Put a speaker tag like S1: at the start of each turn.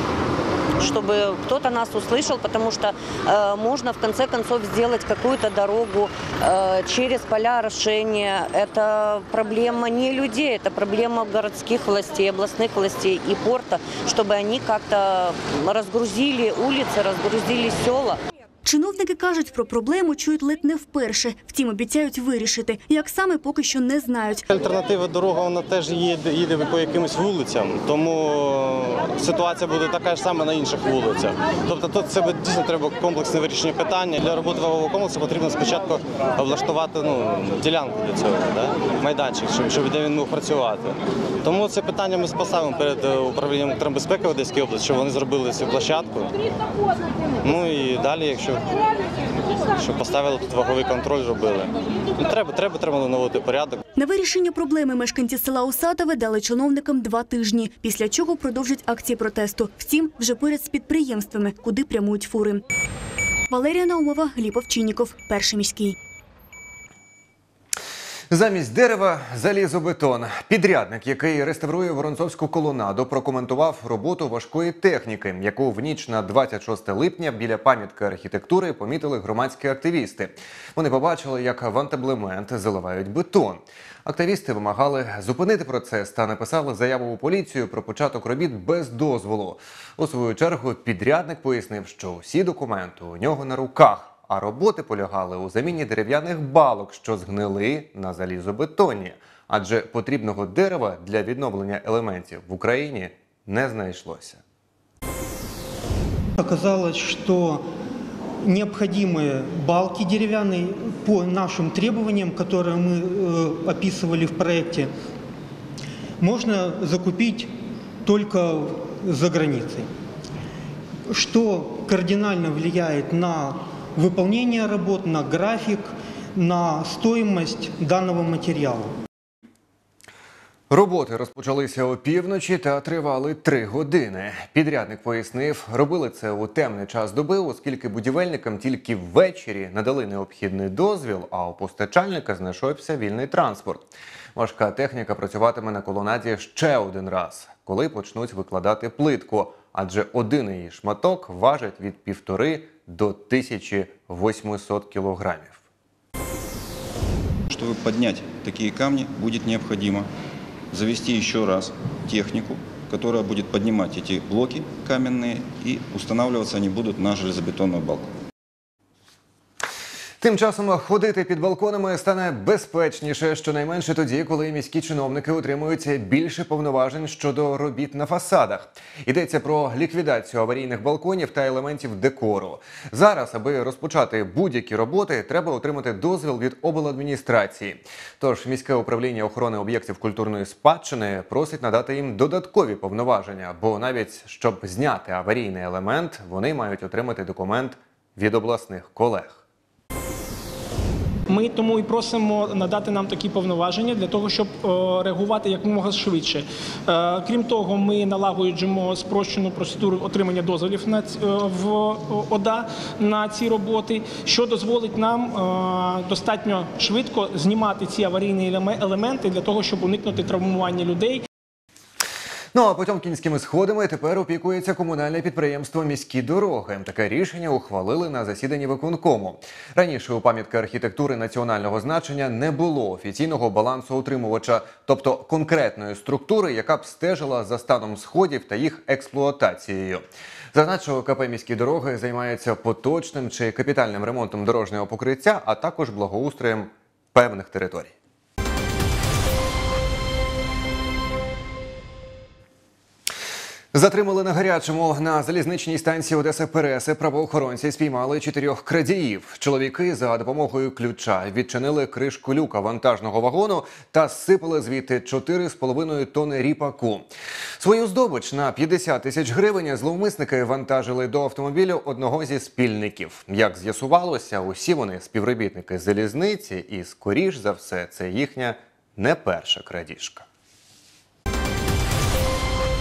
S1: чтобы кто-то нас услышал, потому что э, можно в конце концов сделать какую-то дорогу э, через поля орошения. Это проблема не людей, это проблема городских властей, областных властей и порта, чтобы они как-то разгрузили улицы, разгрузили села.
S2: Чиновники кажуть, про проблему чують ледь не вперше. Втім, обіцяють вирішити. Як саме поки що не знають.
S3: Альтернатива дорога вона теж їде, їде по якимось вулицям, тому ситуація буде така ж сама на інших вулицях. Тобто тут це дійсно треба комплексне вирішення питання. Для роботи вагового комплексу потрібно спочатку облаштувати ну, ділянку для цього, да? майданчик, щоб, щоб де він мог працювати. Тому це питання ми поставимо перед е, управлінням електробезпеки в Одеській області, щоб вони зробили цю площадку. Ну і далі, якщо щоб поставили тут ваговий контроль, робили. Ну, треба, треба, треба наводити порядок.
S2: На вирішення проблеми мешканці села Усатове дали чиновникам два тижні, після чого продовжать акції протесту. Втім, вже поряд з підприємствами, куди прямують фури. Валерія Наумова, Гліб Овчинніков, перший міський.
S4: Замість дерева залізобетон. Підрядник, який реставрує Воронцовську колонаду, прокоментував роботу важкої техніки, яку в ніч на 26 липня біля пам'ятки архітектури помітили громадські активісти. Вони побачили, як в антаблемент заливають бетон. Активісти вимагали зупинити процес та написали заяву у поліцію про початок робіт без дозволу. У свою чергу підрядник пояснив, що усі документи у нього на руках. А роботи полягали у заміні дерев'яних балок, що згнили на залізобетоні. Адже потрібного дерева для відновлення елементів в Україні не знайшлося.
S5: Оказалось, що необходимые балки деревянные по нашим требованиям, которые мы э, описывали в проекте, можно закупить только за границей, что кардинально влияет на выполнение работ, на график, на стоимость данного материала.
S4: Роботи розпочалися опівночі та тривали три години. Підрядник пояснив, робили це у темний час доби, оскільки будівельникам тільки ввечері надали необхідний дозвіл, а у постачальника знайшовся вільний транспорт. Важка техніка працюватиме на колонаді ще один раз, коли почнуть викладати плитку, адже один її шматок важить від півтори до 1800 килограммов.
S6: Чтобы поднять такие камни, будет необходимо завести еще раз технику, которая будет поднимать эти блоки каменные, и устанавливаться они будут на железобетонную балку.
S4: Тим часом ходити під балконами стане безпечніше, щонайменше тоді, коли міські чиновники отримують більше повноважень щодо робіт на фасадах. Йдеться про ліквідацію аварійних балконів та елементів декору. Зараз, аби розпочати будь-які роботи, треба отримати дозвіл від обладміністрації. Тож міське управління охорони об'єктів культурної спадщини просить надати їм додаткові повноваження, бо навіть щоб зняти аварійний елемент, вони мають отримати документ від обласних колег.
S7: Ми тому і просимо надати нам такі повноваження для того, щоб е, реагувати якомога швидше. Е, Крім того, ми налагоджуємо спрощену процедуру отримання дозволів на е, в ОДА на ці роботи, що дозволить нам достатньо швидко знімати ці аварійні елементи для того, щоб уникнути травмування людей.
S4: Ну а Потьомкінськими сходами тепер опікується комунальне підприємство Міські дороги. Таке рішення ухвалили на засіданні виконкому. Раніше у пам'ятки архітектури національного значення не було офіційного балансу утримувача, тобто конкретної структури, яка б стежила за станом сходів та їх експлуатацією. Зазначу, КП міські дороги займається поточним чи капітальним ремонтом дорожнього покриття, а також благоустроєм певних територій. Затримали на гарячому на залізничній станції Одеса Переси. Правоохоронці спіймали чотирьох крадіїв. Чоловіки за допомогою ключа відчинили кришку люка вантажного вагону та сипали звідти 4,5 тони ріпаку. Свою здобич на 50 тисяч гривень зловмисники вантажили до автомобілю одного зі спільників. Як з'ясувалося, усі вони співробітники залізниці, і скоріш за все, це їхня не перша крадіжка.